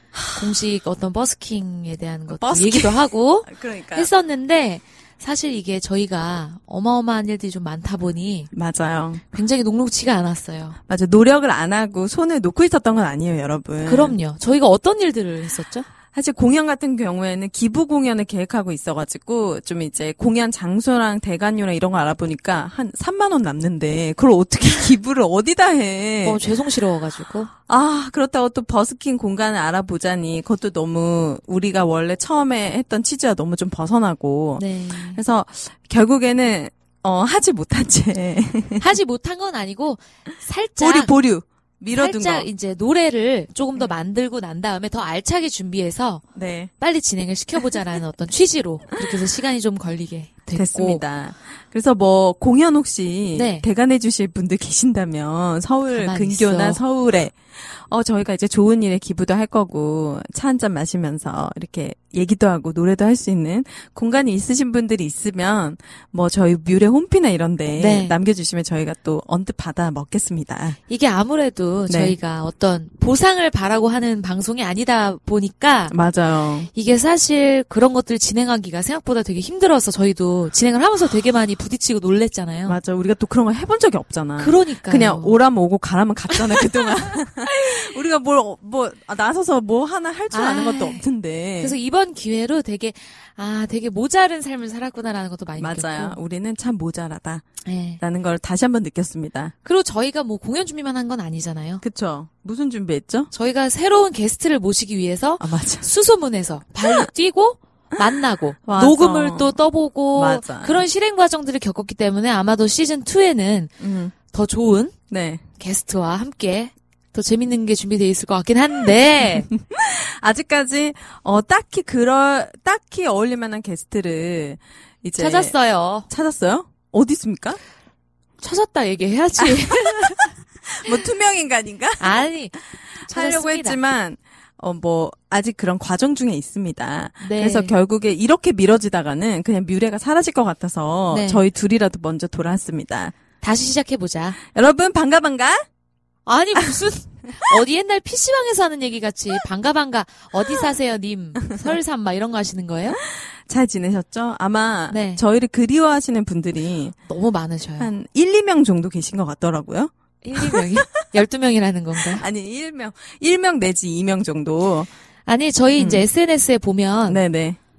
공식 어떤 버스킹에 대한 것도 버스킹. 얘기도 하고 그러니까. 했었는데 사실 이게 저희가 어마어마한 일들이 좀 많다 보니 맞아요. 굉장히 녹록치가 않았어요. 맞아. 노력을 안 하고 손을 놓고 있었던 건 아니에요, 여러분. 그럼요. 저희가 어떤 일들을 했었죠? 사실 공연 같은 경우에는 기부 공연을 계획하고 있어가지고 좀 이제 공연 장소랑 대관료랑 이런 거 알아보니까 한 3만 원 남는데 그걸 어떻게 기부를 어디다 해? 어, 죄송스러워가지고. 아, 그렇다고 또 버스킹 공간을 알아보자니 그것도 너무 우리가 원래 처음에 했던 취지와 너무 좀 벗어나고 네. 그래서 결국에는 어 하지 못한 채 하지 못한 건 아니고 살짝 보류 보류 밀어둔 살짝 거. 이제 노래를 조금 더 만들고 난 다음에 더 알차게 준비해서 네. 빨리 진행을 시켜보자라는 어떤 취지로 그렇게 해서 시간이 좀 걸리게 됐고 됐습니다. 그래서 뭐 공연 혹시 네. 대관해 주실 분들 계신다면 서울 가만히 근교나 있어. 서울에 어 저희가 이제 좋은 일에 기부도 할 거고 차 한 잔 마시면서 이렇게 얘기도 하고 노래도 할 수 있는 공간이 있으신 분들이 있으면 뭐 저희 뮤레 홈피나 이런데 네. 남겨주시면 저희가 또 언뜻 받아 먹겠습니다. 이게 아무래도 네. 저희가 어떤 보상을 바라고 하는 방송이 아니다 보니까 맞아요. 이게 사실 그런 것들 진행하기가 생각보다 되게 힘들어서 저희도 진행을 하면서 되게 많이 부딪히고 놀랬잖아요. 맞아. 우리가 또 그런 걸 해본 적이 없잖아. 그러니까 그냥 오라면 오고 가라면 갔잖아 그동안 우리가 뭘 뭐 나서서 뭐 하나 할 줄 아는 아이, 것도 없는데 그래서 이번 기회로 되게 아 되게 모자른 삶을 살았구나라는 것도 많이 맞아요 느꼈고 우리는 참 모자라다라는 네. 걸 다시 한번 느꼈습니다 그리고 저희가 뭐 공연 준비만 한 건 아니잖아요. 그쵸 무슨 준비했죠 저희가 새로운 게스트를 모시기 위해서 아 맞아 수소문해서 발로 뛰고 만나고 맞아. 녹음을 또 떠보고 맞아. 그런 실행 과정들을 겪었기 때문에 아마도 시즌 2에는 음. 더 좋은 네 게스트와 함께 더 재밌는 게 준비되어 있을 것 같긴 한데 네. 아직까지 어 딱히 그럴 딱히 어울릴 만한 게스트를 이제 찾았어요. 찾았어요 어디 있습니까 찾았다 얘기해야지. 뭐 투명 인간인가 아니 하려고 찾았습니다. 했지만 어 뭐 아직 그런 과정 중에 있습니다. 네. 그래서 결국에 이렇게 미뤄지다가는 그냥 뮤레가 사라질 것 같아서 네. 저희 둘이라도 먼저 돌아왔습니다. 다시 시작해 보자. 여러분 반가 반가. 아니 무슨 어디 옛날 PC방에서 하는 얘기 같이 반가 반가 어디 사세요 님 설산 막 이런 거 하시는 거예요? 잘 지내셨죠? 아마 네. 저희를 그리워하시는 분들이 너무 많으셔요. 한 1, 2명 정도 계신 것 같더라고요. 1, 2명이 12명이라는 건가요? 아니 1명, 1명 내지 2명 정도. 아니 저희 이제 SNS에 보면 음. 네네.